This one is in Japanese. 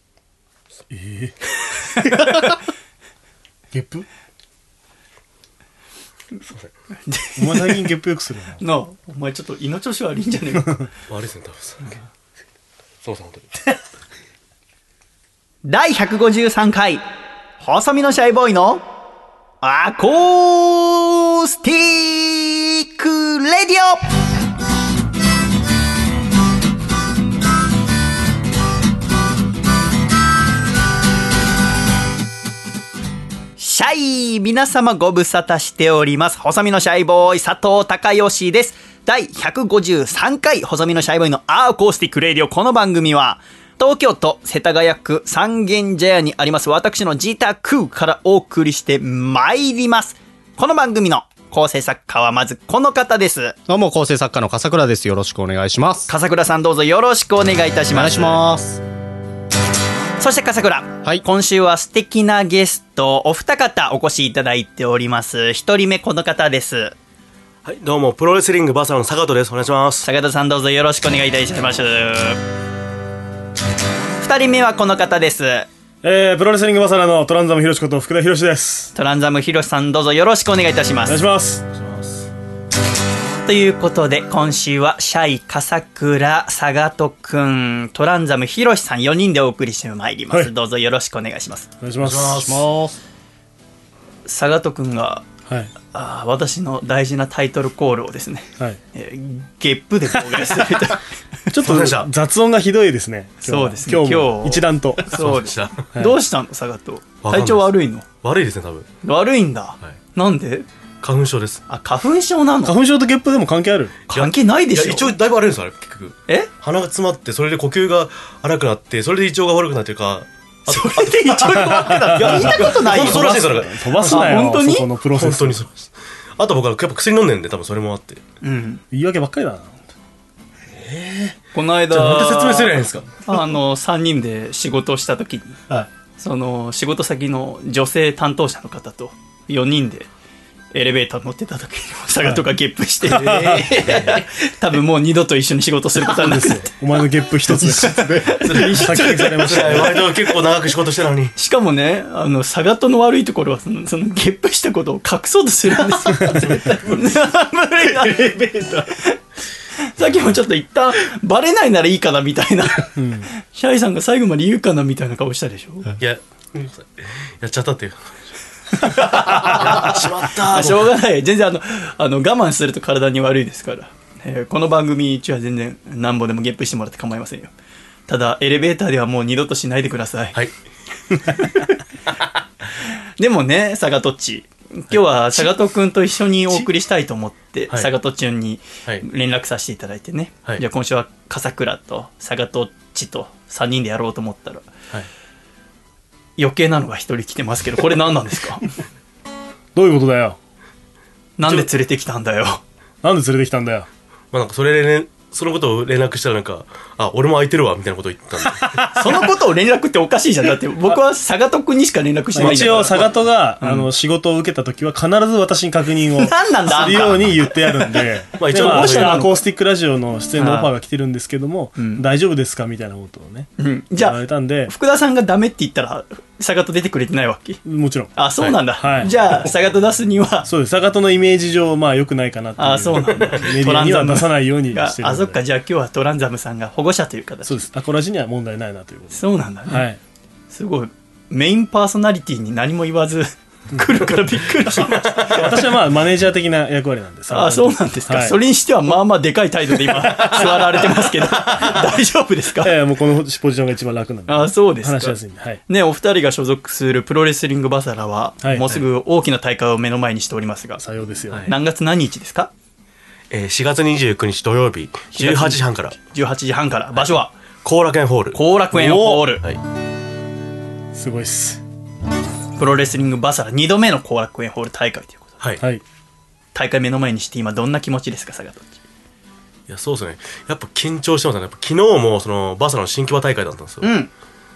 ゲップ？お前最近ゲップよくするな。なあ、お前ちょっと胃の調子悪いんじゃねえか。悪いですね、多分。そうそう、本当に。第153回、細身のシャイボーイの、アコースティックレディオシャイ皆様ご無沙汰しております。細身のシャイボーイ佐藤孝義です。第153回細身のシャイボーイのアーコースティックレディオ。この番組は、東京都世田谷区三軒茶屋にあります私の自宅からお送りしてまいります。この番組の構成作家はまずこの方です。どうも、構成作家の笠倉です。よろしくお願いします。笠倉さんどうぞよろしくお願いいたします。お願いします。そして笠倉。はい今週は素敵なゲスト、お二方お越しいただいております。一人目この方です。はい、どうも、プロレスリングバサラの坂戸です。お願いします。坂田さんどうぞよろしくお願いいたします。二人目はこの方です。えー、プロレスリングバサラのトランザムヒロシこと福田博です。トランザムヒロシさんどうぞよろしくお願いいたしまお願いす。します。ということで、今週はシャイ、笠倉、佐賀戸くん、トランザムヒロシさん4人でお送りしてまいります。はいどうぞよろしくお願いします。お願いします。お願いします。佐賀戸くんが、はい。あー私の大事なタイトルコールをですね、はい。えーゲップで公害すると。ちょっと雑音がひどいですね。そうですね今日も今日一段と。そうです。した。どうしたの？佐賀戸。わかんない体調悪いの？悪いですね、多分。悪いんだ。はい。なんで？花粉症です。あ、花粉症なの？花粉症とゲップでも関係ある？関係ないでいや、しょ一応だいぶ悪いんですよ、あれ、結局。え？鼻が詰まって、それで呼吸が荒くなって、それで胃腸が悪くなってるか、あと、それで一応弱くなる聞いたことないよ。そうらしいから飛ばすなよ。あ本当に？そこのプロセス。本当にそうです。あと僕はやっぱ薬飲んでんで、多分それもあって。うん。言い訳ばっかりだな。この間、じゃあ、なんで説明すればいいんですか？あの、3人で仕事をした時に、はい。その、仕事先の女性担当者の方と4人で、エレベーター乗ってた時に、佐賀とかゲップして、多分もう二度と一緒に仕事することはなくな。お前のゲップ一つで。発見されましたね。割と結構長く仕事してたのに。しかもね、あの、佐賀との悪いところは、その、そのゲップしたことを隠そうとするんですよ。無理だ。エレベーター。さっきもちょっと一旦、バレないならいいかなみたいな。シャイさんが最後まで言うかなみたいな顔したでしょ。いや、やっちゃったっていう。やっちまったあ しょうがない。全然あの、あの、我慢すると体に悪いですから。えーこの番組中は全然、なんぼでもゲップしてもらって構いませんよ。ただ、エレベーターではもう二度としないでください。はい。でもね、佐賀とっち。今日は佐賀とくんと一緒にお送りしたいと思って、はい佐賀とっちゅんにはい連絡させていただいてね。はいじゃあ今週は笠倉と佐賀とっちと3人でやろうと思ったら、はい。余計なのが一人来てますけど、これ何なんですか？どういうことだよ？なんで連れてきたんだよ？なんで連れてきたんだよ？まあなんかそれでね、そのことを連絡したらなんか、あ、俺も空いてるわ、みたいなことを言ったんで。そのことを連絡っておかしいじゃん。だって僕は佐賀とくんにしか連絡してないんだから。一応、佐賀とが、あの、仕事を受けた時は必ず私に確認を 何なんだするように言ってやるんで、まあ一応でまあどうしアコースティックラジオの出演のオファーが来てるんですけども、ん大丈夫ですかみたいなことをね、うんじ言わゃれたんであ、、福田さんがダメって言ったら、佐賀と出てくれてないわけ？もちろん。あ、そうなんだ。じゃあ、佐賀と出すには、そうです。佐賀とのイメージ上、まあ良くないかなっていう。あ、そうなんだ。メディアには出さないようにしてるあそっか。じゃあ今日はトランザムさんが保護者という形。そうです。アコラジには問題ないなということそうなんだね。で。はい。すごい。メインパーソナリティに何も言わず来るからびっくりしました。私はまあマネージャー的な役割なんです。あ、そうなんですか。はいそれにしてはまあまあでかい態度で今 座られてますけど、大丈夫ですか？ええ、もうこのポジションが一番楽なんで。あ、そうですか。話しやすいんで。はい。ね、お二人が所属するプロレスリングバサラは、はいもうすぐ大きな大会を目の前にしておりますが、さようですよ。はい何月何日ですか？えー4月29日土曜日、18時半から、?18 時半から。場所は、後楽園ホール。後楽園ホール。はい。すごいっす。プロレスリングバサラ2度目の後楽園ホール大会ということではい。大会目の前にして今どんな気持ちですか佐賀とや、そうですね。やっぱ緊張してますね。やっぱ昨日も、その、バサラの新規場大会だったんですよ。うん